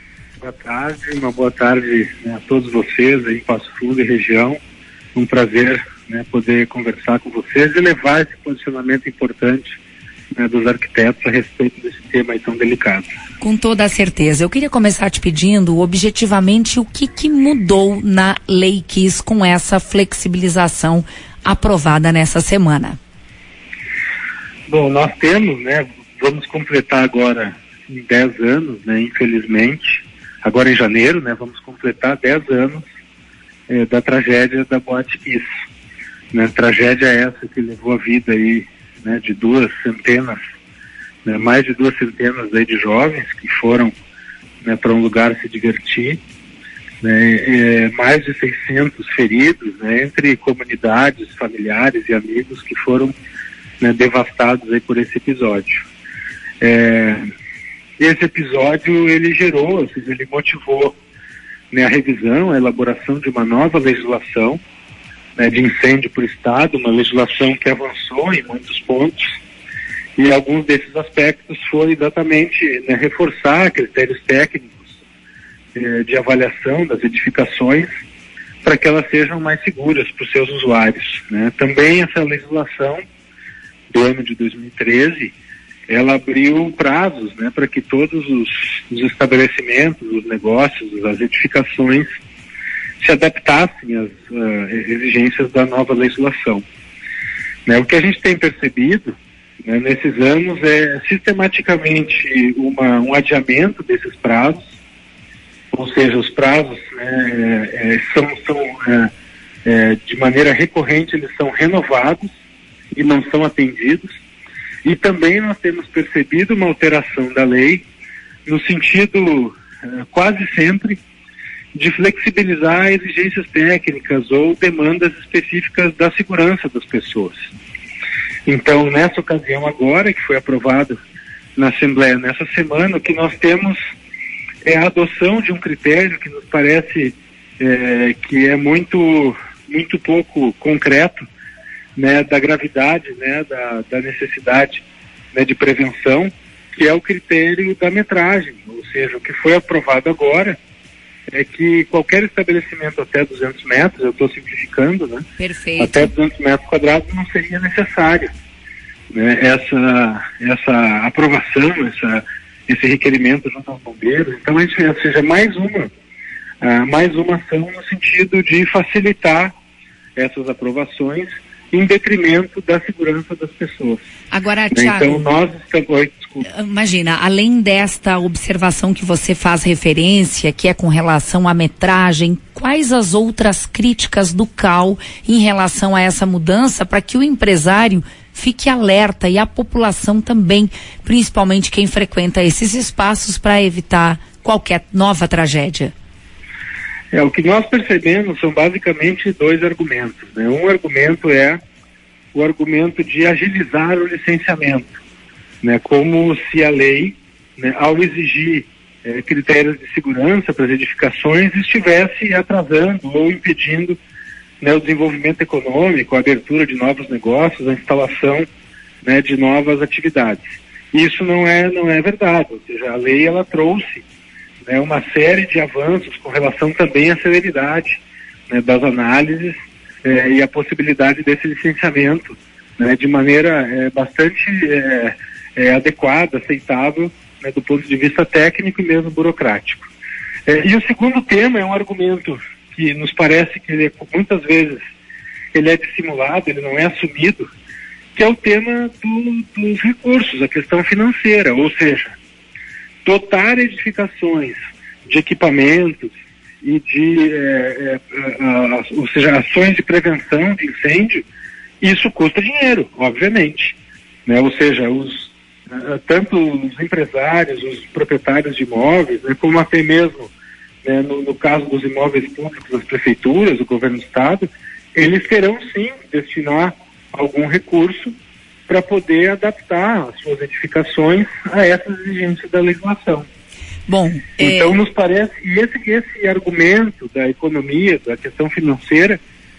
Boa tarde, uma boa tarde né, a todos vocês aí em Passo Fundo e região. Um prazer né, poder conversar com vocês e levar esse posicionamento importante né, dos arquitetos a respeito desse tema aí tão delicado. Com toda a certeza. Eu queria começar te pedindo, objetivamente, o que, que mudou na Lei Kiss com essa flexibilização aprovada nessa semana. Bom, nós temos, né, vamos completar agora em 10 anos, né, infelizmente, agora em janeiro, né, vamos completar 10 anos eh, da tragédia da Boate Kiss. Né, tragédia essa que levou a vida aí, né, de duas centenas, né, mais de duas centenas aí de jovens que foram né, para um lugar se divertir, né, é, mais de 600 feridos, né, entre comunidades, familiares e amigos que foram né, devastados aí por esse episódio. É, esse episódio ele gerou, ou seja, ele motivou a revisão, a elaboração de uma nova legislação né, de incêndio por Estado, uma legislação que avançou em muitos pontos e alguns desses aspectos foi exatamente né, reforçar critérios técnicos eh, de avaliação das edificações para que elas sejam mais seguras para os seus usuários. Né. Também essa legislação do ano de 2013 ela abriu prazos né, para que todos os, os, estabelecimentos, os negócios, as edificações se adaptassem às uh, exigências da nova legislação. Né, o que a gente tem percebido né, nesses anos é sistematicamente uma, um adiamento desses prazos, ou seja, os prazos né, é, é são, são é, é, de maneira recorrente eles são renovados e não são atendidos. E também nós temos percebido uma alteração da lei no sentido uh, quase sempre de flexibilizar exigências técnicas ou demandas específicas da segurança das pessoas. Então, nessa ocasião agora, que foi aprovado na Assembleia nessa semana, o que nós temos é a adoção de um critério que nos parece é, que é muito, muito pouco concreto, né, da gravidade, né, da, da necessidade né, de prevenção, que é o critério da metragem, ou seja, o que foi aprovado agora é que qualquer estabelecimento até 200 metros, eu estou simplificando, né? Perfeito. Até 200 metros quadrados não seria necessário né, essa, essa aprovação, essa, esse requerimento junto aos bombeiros. Então, isso, ou seja, mais uma, uh, mais uma ação no sentido de facilitar essas aprovações em detrimento da segurança das pessoas. Agora, né, Tiago, então nós estamos, imagina, além desta observação que você faz referência, que é com relação à metragem, quais as outras críticas do CAL em relação a essa mudança para que o empresário fique alerta e a população também, principalmente quem frequenta esses espaços para evitar qualquer nova tragédia? É, o que nós percebemos são basicamente dois argumentos. Né? Um argumento é o argumento de agilizar o licenciamento, né? como se a lei, né, ao exigir é, critérios de segurança para as edificações, estivesse atrasando ou impedindo né, o desenvolvimento econômico, a abertura de novos negócios, a instalação né, de novas atividades. Isso não é, não é verdade, ou seja, a lei ela trouxe né, uma série de avanços com relação também à celeridade né, das análises é, e a possibilidade desse licenciamento né, de maneira é, bastante é, é adequada, aceitável né, do ponto de vista técnico e mesmo burocrático. É, e o segundo tema é um argumento que nos parece que ele, muitas vezes ele é dissimulado, ele não é assumido, que é o tema do, dos recursos, a questão financeira, ou seja, dotar edificações de equipamentos e de, é, é, ou seja, ações de prevenção de incêndio Isso custa dinheiro, obviamente. Né? Ou seja, os, uh, tanto os empresários, os proprietários de imóveis, né, como até mesmo né, no, no, caso dos imóveis públicos das prefeituras, do governo do estado, eles terão sim destinar algum recurso para poder adaptar as suas edificações a essas exigências da legislação. Bom, então é... nos parece e esse esse argumento da economia, da questão financeira,